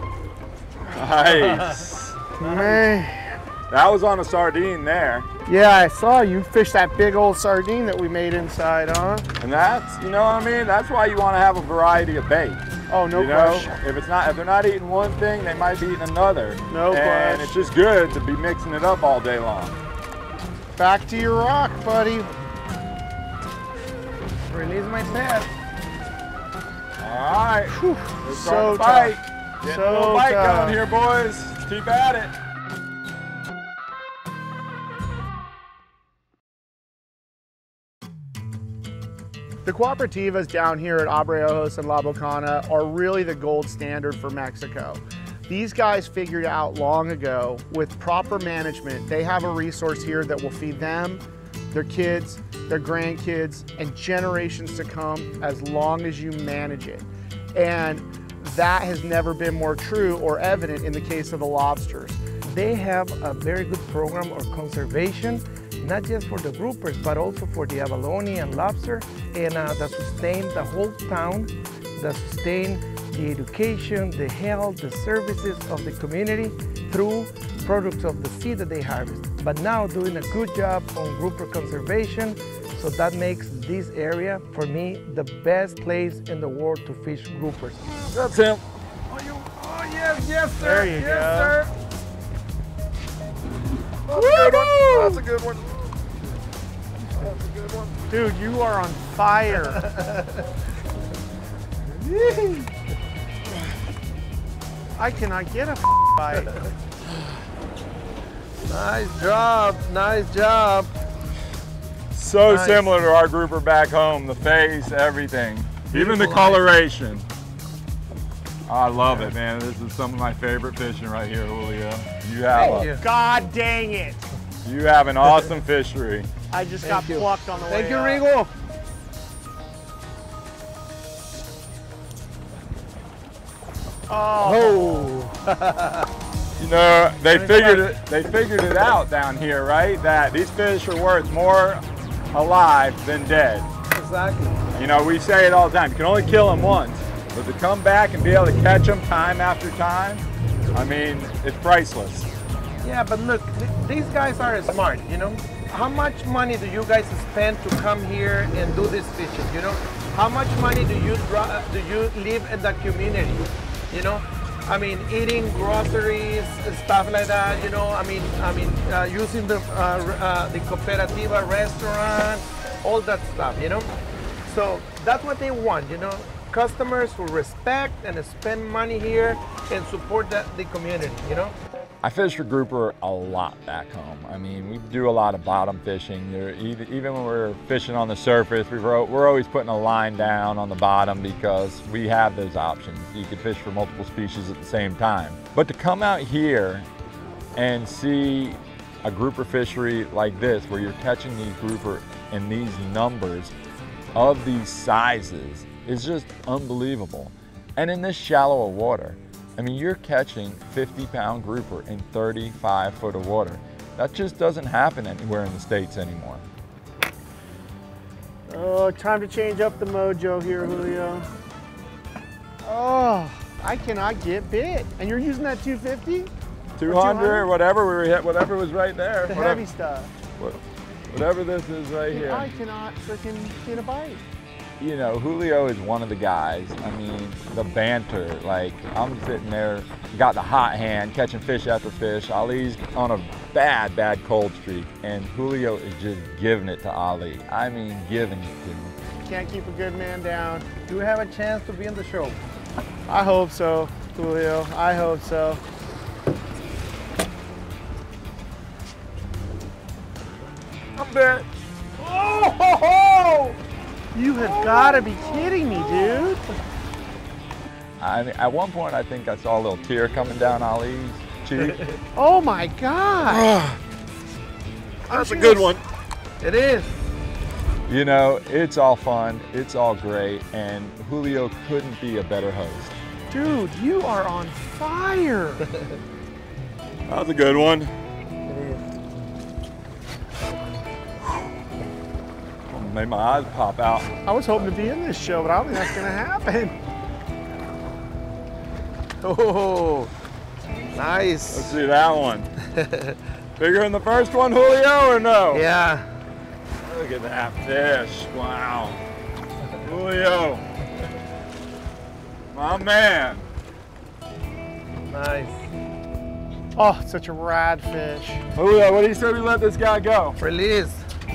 Nice. Man. that was on a sardine there. Yeah, I saw you fish that big old sardine that we made inside, huh? And that's, you know what I mean? That's why you want to have a variety of bait. Oh, no you know, question. if it's not, if they're not eating one thing, they might be eating another. No And question. it's just good to be mixing it up all day long. Back to your rock, buddy. Release my pet. All right. Let's So start the tough. bite. Get a little bite tough. going here, boys. Keep at it. The cooperativas down here at Abreojos and La Bocana are really the gold standard for Mexico. These guys figured out long ago with proper management, they have a resource here that will feed them, their kids, their grandkids, and generations to come as long as you manage it. And that has never been more true or evident in the case of the lobsters. They have a very good program of conservation, not just for the groupers, but also for the abalone and lobster, and uh, that sustain the whole town, that sustain the education, the health, the services of the community through products of the sea that they harvest. But now doing a good job on grouper conservation, so that makes this area, for me, the best place in the world to fish groupers. That's him. Oh, you, oh yes, yes, sir. There you yes, go. sir. That's a good one. That's a good one. Dude, you are on fire. I cannot get a bite. Nice job, nice job. So Nice. similar to our grouper back home, the face, everything, even the coloration. I love it, man. This is some of my favorite fishing right here, Julio. You have Thank a, you. God dang it. you have an awesome fishery. I just Thank got you. plucked on the way Thank you, Regal. Rigo. Oh, oh. You know, they figured it. They figured it out down here, right? That these fish are worth more alive than dead. Exactly. You know, we say it all the time. You can only kill them once, but to come back and be able to catch them time after time, I mean, it's priceless. Yeah, but look, th- these guys are smart, you know? How much money do you guys spend to come here and do this fishing, you know? How much money do you do you live in the community, you know? I mean, eating groceries, stuff like that, you know? I mean, I mean, uh, using the uh, uh, the cooperativa restaurant, all that stuff, you know? So that's what they want, you know? Customers who respect and spend money here and support the, the community, you know? I fish for grouper a lot back home. I mean, we do a lot of bottom fishing. Even when we're fishing on the surface, we we're, always putting a line down on the bottom because we have those options. You could fish for multiple species at the same time. But to come out here and see a grouper fishery like this, where you're catching these grouper in these numbers of these sizes, is just unbelievable. And in this shallow water, I mean, you're catching 50 pound grouper in 35 foot of water. That just doesn't happen anywhere in the States anymore. oh, time to change up the mojo here, Julio. Oh, I cannot get bit. And you're using that 250? 200 or whatever we were hit, whatever was right there. The whatever, heavy stuff. what- whatever this is right here. I cannot freaking get a bite. You know, Julio is one of the guys. I mean, the banter. Like, I'm sitting there, got the hot hand, catching fish after fish. Ali's on a bad, bad cold streak, and Julio is just giving it to Ali. I mean, giving it to him. Can't keep a good man down. Do you have a chance to be in the show? I hope so, Julio. I hope so. I'm there. You have got to be kidding me, dude. I mean, at one point, I think I saw a little tear coming down Ali's cheek. Oh my God. That's a good one. It is. You know, it's all fun, it's all great, and Julio couldn't be a better host. Dude, you are on fire. That was a good one. Made my eyes pop out. I was hoping to be in this show, but I don't think that's going to happen. Oh, nice. Let's see that one. Bigger than the first one, Julio, or no? Yeah. Look at that fish. Wow. Julio. My man. Nice. Oh, such a rad fish. Julio, what do you say we let this guy go? Release.